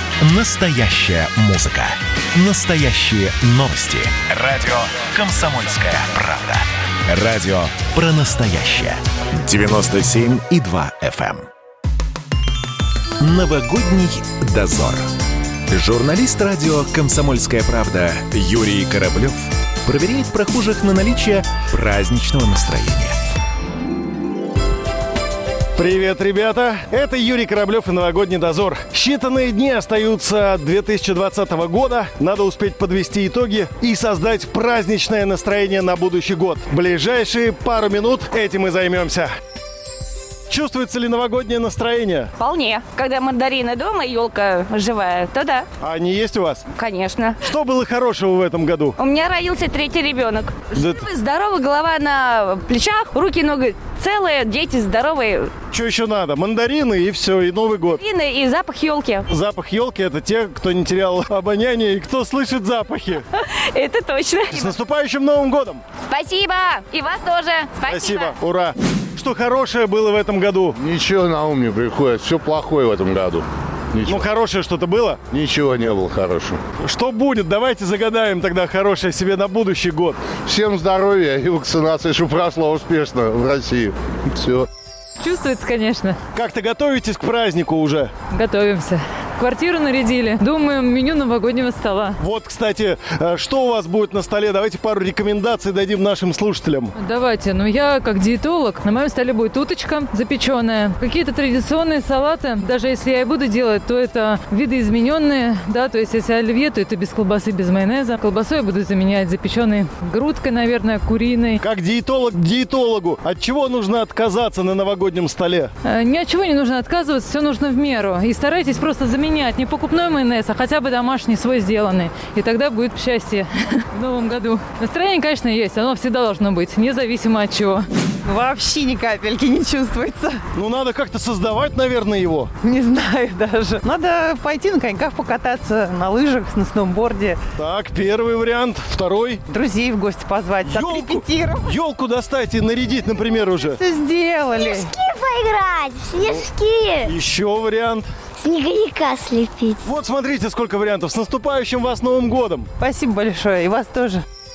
Настоящая музыка. Настоящие новости. Радио Комсомольская правда. Радио про настоящее. 97,2 FM. эм. Новогодний дозор. Журналист радио «Комсомольская правда» Юрий Кораблев проверяет прохожих на наличие праздничного настроения. Привет, ребята! Это Юрий Кораблев и «Новогодний дозор». Считанные дни остаются от 2020 года. Надо успеть подвести итоги и создать праздничное настроение на будущий год. Ближайшие пару минут этим и займемся. Чувствуется ли новогоднее настроение? Вполне. Когда мандарины дома, елка живая, то да, А они есть у вас? конечно. Что было хорошего в этом году? У меня родился третий ребенок. Да Живы, здоровы, голова на плечах, руки, ноги целые, дети здоровые. Что еще надо? Мандарины и все, и Новый год. Вины и запах елки. Запах елки – это те, кто не терял обоняние и кто слышит запахи. Это точно. С наступающим Новым годом! Спасибо. И вас тоже. Спасибо, ура! Что хорошее было в этом году? Ничего на ум не приходит. Все плохое в этом году. Ну, Ничего, хорошее что-то было? ничего не было хорошего. Что будет? Давайте загадаем тогда хорошее себе на будущий год. Всем здоровья и вакцинация, что прошла успешно в России. Все. Чувствуется, конечно. Как-то готовитесь к празднику уже. Готовимся. Квартиру нарядили. Думаем, меню новогоднего стола. Вот, кстати, э, что у вас будет на столе? Давайте пару рекомендаций дадим нашим слушателям. Давайте, ну я как диетолог, на моем столе будет уточка запеченная, какие-то традиционные салаты, даже если я и буду делать, то это видоизмененные, да, то есть если оливье, то это без колбасы, без майонеза. Колбасой я буду заменять запеченной грудкой, наверное, куриной. Как диетолог к диетологу, от чего нужно отказаться на новогоднем столе? Э, Ни от чего не нужно отказываться, все нужно в меру. И старайтесь просто заменять не покупной майонез, а хотя бы домашний свой сделанный. И тогда будет счастье в новом году. Настроение, конечно, есть, оно всегда должно быть, независимо от чего. Вообще ни капельки не чувствуется. Ну, надо как-то создавать, наверное, его. Не знаю даже. Надо пойти на коньках покататься, на лыжах, на сноуборде. Так, первый вариант. Второй. Друзей в гости позвать, отрепетировать. елку достать и нарядить, например, уже. Все сделали. снежки поиграть, в снежки. Еще вариант. Снеговика слепить. Вот смотрите, сколько вариантов. С наступающим вас Новым годом! Спасибо большое. И вас тоже.